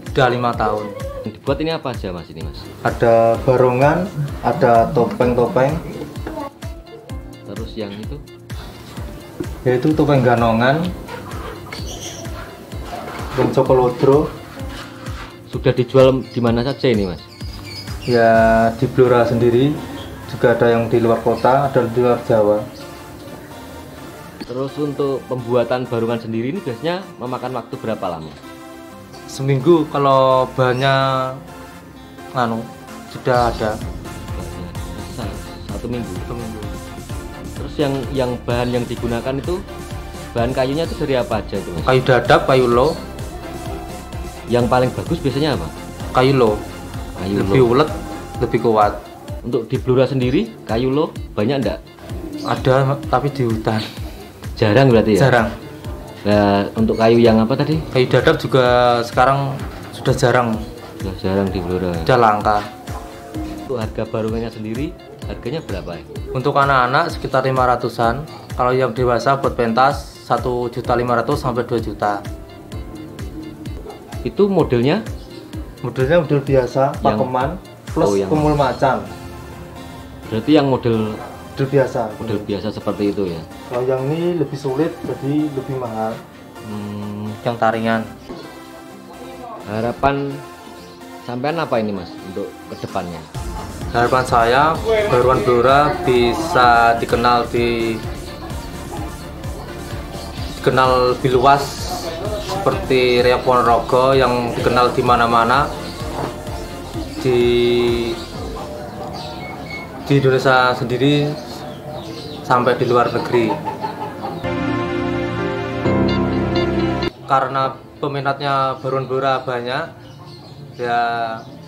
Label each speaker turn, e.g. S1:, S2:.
S1: Udah lima tahun.
S2: Yang dibuat ini apa aja mas ini mas?
S1: Ada barongan, ada topeng-topeng,
S2: Terus yang itu?
S1: yaitu topeng ganongan, topeng cokolodro,
S2: Sudah dijual di mana saja ini mas?
S1: ya di Blora sendiri, juga ada yang di luar kota, ada di luar Jawa.
S2: Terus untuk pembuatan barungan sendiri ini biasanya memakan waktu berapa lama?
S1: Seminggu kalau bahannya anu sudah ada
S2: selesai satu minggu.
S1: seminggu.
S2: Terus yang yang bahan yang digunakan itu bahan kayunya itu dari apa aja itu mas?
S1: Kayu dadap, kayu lo,
S2: Yang paling bagus biasanya apa?
S1: kayu lo,
S2: Kayu
S1: lebih
S2: lo.
S1: ulet, lebih kuat.
S2: Untuk di Blora sendiri kayu lo banyak enggak?
S1: Ada tapi di hutan,
S2: Jarang berarti ya?
S1: jarang.
S2: Nah, untuk kayu yang apa tadi?
S1: Kayu dadap juga sekarang sudah jarang,
S2: Sudah jarang di Blora.
S1: sudah langka.
S2: Untuk harga barungannya sendiri harganya berapa ya?
S1: Untuk anak-anak sekitar 500-an. Kalau yang dewasa buat pentas 1.500 sampai 2 juta.
S2: Itu modelnya
S1: Modelnya model biasa,
S2: Yang-
S1: pakeman plus
S2: Oh, yang-
S1: kumul macan.
S2: berarti yang model
S1: Model biasa.
S2: model biasa seperti itu ya.
S1: Kalau yang ini lebih sulit, jadi lebih mahal.
S2: Hmm,
S1: Yang taringan.
S2: harapan sampean apa ini mas untuk ke depannya?
S1: Harapan saya Baruan Blora bisa dikenal di dikenal lebih luas seperti Reok Ponorogo yang dikenal di mana-mana di di Indonesia sendiri sampai di luar negeri. Karena peminatnya Baruan Blora banyak ya